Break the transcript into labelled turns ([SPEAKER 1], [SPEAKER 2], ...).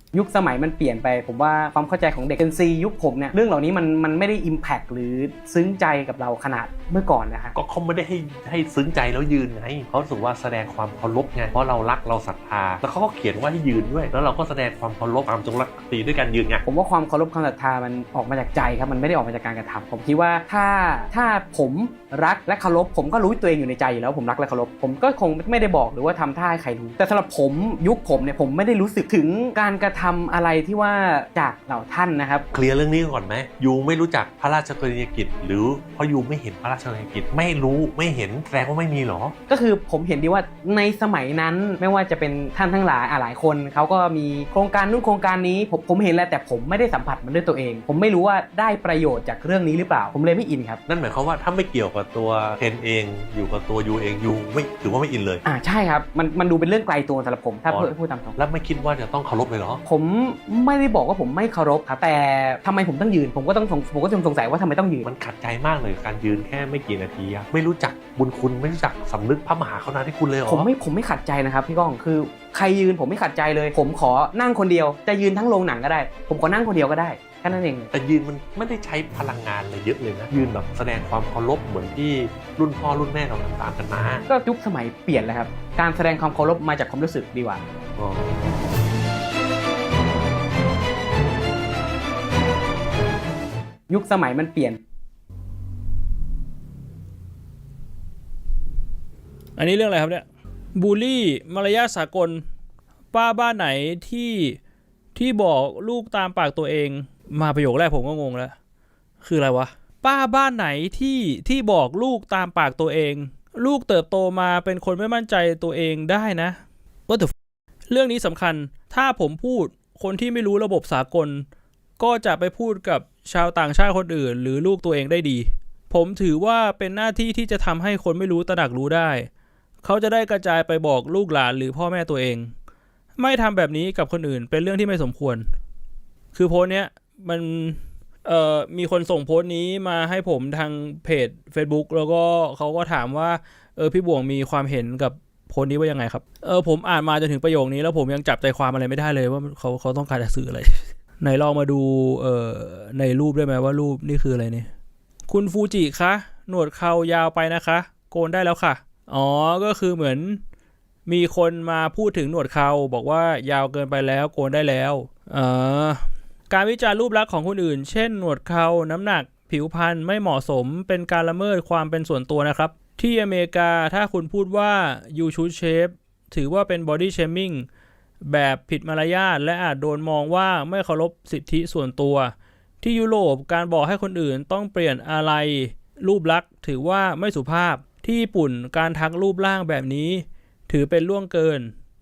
[SPEAKER 1] ยุคสมัยมันเปลี่ยนไป ผมว่าความเข้าใจของเด็ก Gen Z ยุคผมเนี่ยเรื่องเหล่านี้มันมันไม่ได้ Impact หรือซึ้งใจกับเราขนาดเมื่อก่อนนะฮะ
[SPEAKER 2] ก็เขาไม่ได้ให้ให้ซึ้งใจแล้วยืนไงเขารู้สึกว่าแสดงความเคารพไงเพราะเรารักเราศรัทธาแล้วเขาก็เขียนว่าให้ยืนด้วย แล้วเราก็แสดงความเคารพความจงรักภักดีด้วยการยืนไง
[SPEAKER 1] ผมว่าความเคารพความศรัทธามันออกมาจากใจครับมันไม่ได้ออกมาจากการกระทำผมคิดว่าถ้าถ้าผมรักและเคารพผมก็รู้ตัวเองอยู่ในใจอยู่แล้วผมรักและเคารพผมก็คงไม่ได้บอกหรือว่าทำท่าให้ใครรู้แต่สำหรับผมยุคผมเนี่ยผมไม่ได้รู้สึกถึงการกระทำอะไรที่ว่าจากเหล่าท่านนะครับ
[SPEAKER 2] เคลียร์เรื่องนี้ก่อนไหมยูไม่รู้จักพระราชกรณียกิจ หรือเพราะยูไม่เห็นพระราชกรณียกิจไม่รู้ไม่เห็นแสดงว่าไม่มีเหรอ
[SPEAKER 1] ก็คือผมเห็นดีว่าในสมัยนั้นไม่ว่าจะเป็นท่านทั้งหลายอะหลายคนเขาก็มีโครงการนู่นโครงการนี้ผมผมเห็นแล้วแต่ผมไม่ได้สัมผัสมันด้วยตัวเอง ผมไม่รู้ว่าได้ประโยชน์จากเรื่องนี้หรือเปล่า ผมเลยไม่อินครับ
[SPEAKER 2] นั่นหมายความว่าถ้าไม่เกี่ยวกับตัวเทนเอง อยู่กับตัวยูเองยูไม่ถือว่าไม่อินเลย
[SPEAKER 1] อ่าใช่ครับมันมันดูเป็นเรื่องไกลตัวสำหรับผมถ้า
[SPEAKER 2] อ๋อ
[SPEAKER 1] พูดพูดตามตรง
[SPEAKER 2] แล้วไม่คิดว่าจะต้องเคารพเลยเหรอ
[SPEAKER 1] ผมไม่ได้บอกว่าผมไม่เคารพครับแต่ทำไมผมต้องยืน ผมก็ต้องสงผมก็สงสัยว่าทำไมต้องยืน
[SPEAKER 2] มันขัดใจมากเลยการยืนแค่ไม่กี่นาทีอะไม่รู้จักบุญคุณไม่รู้จักสำนึกพระมหากรุณาธิคุณเลยเหรอ
[SPEAKER 1] ผมไม่ผมไม่ขัดใจนะครับพี่ก้องคือใครยืนผมไม่ขัดใจเลย ผมขอนั่งคนเดียว จะยืนทั้งโรงหนังก็ได้ ผมขอนั่งคนเดียวก็ได้แค่นั้นเอง
[SPEAKER 2] แต่ยืนมันไม่ได้ใช้พลังงานอะไรเยอะเลยนะ ยืนแบบแสดงความเคารพเหมือนที่รุ่นพ่อรุ่นแม่เราทำตามกันมา
[SPEAKER 1] ก็ยุคสมัยเปลี่ยนแล้วครับ การแสดงความเคารพมาจากความรู้สึกดีกว่า ยุคสมัยมันเปลี่ยน
[SPEAKER 3] อันนี้เรื่องอะไรครับเนี่ยบูลลี่มารยาทสากล ป้าบ้านไหนที่ที่บอกลูกตามปากตัวเอง มาประโยคแรกผมก็งงแล้ว คืออะไรวะ ป้าบ้านไหนที่ที่บอกลูกตามปากตัวเอง ลูกเติบโตมาเป็นคนไม่มั่นใจตัวเองได้นะ What the f- เรื่องนี้สำคัญถ้าผมพูดคนที่ไม่รู้ระบบสากล ก็จะไปพูดกับชาวต่างชาติคนอื่น หรือลูกตัวเองได้ดี ผมถือว่าเป็นหน้าที่ที่จะทำให้คนไม่รู้ตระหนักรู้ได้ เขาจะได้กระจายไปบอกลูกหลานหรือพ่อแม่ตัวเอง ไม่ทำแบบนี้กับคนอื่น เป็นเรื่องที่ไม่สมควร คือโพสต์เนี้ยมันเอ่อมีคนส่งโพสต์นี้มาให้ผมทางเพจ Facebook แล้วก็เขาก็ถามว่าเออพี่บวงมีความเห็นกับโพสต์นี้ว่ายังไงครับ เออผมอ่านมาจนถึงประโยคนี้แล้วผมยังจับใจความอะไรไม่ได้เลยว่าเขาเขาต้องการจะสื่ออะไร ไหนลองมาดูเอ่อในรูปได้ไหมว่ารูปนี่คืออะไรเนี่ยคุณฟูจิคะหนวดเขายาวไปนะคะ โกนได้แล้วค่ะ อ๋อก็คือเหมือนมีคนมาพูดถึงหนวดเขาบอกว่ายาวเกินไปแล้วโกนได้แล้วเอ่อการวิจารณ์รูปลักษณ์ของคนอื่น เช่น หนวดเขาน้ำหนัก ผิวพรรณไม่เหมาะสมเป็นการละเมิดความเป็นส่วนตัวนะครับ ที่อเมริกาถ้าคุณพูดว่า you should shape ถือว่าเป็น body shaming แบบผิดมารยาทและอาจโดนมองว่าไม่เคารพสิทธิส่วนตัว ที่ยุโรปการบอกให้คนอื่นต้องเปลี่ยนอะไร รูปลักษณ์ถือว่าไม่สุภาพที่ญี่ปุ่นการทักรูปร่างแบบนี้ ถือเป็นล่วงเกิน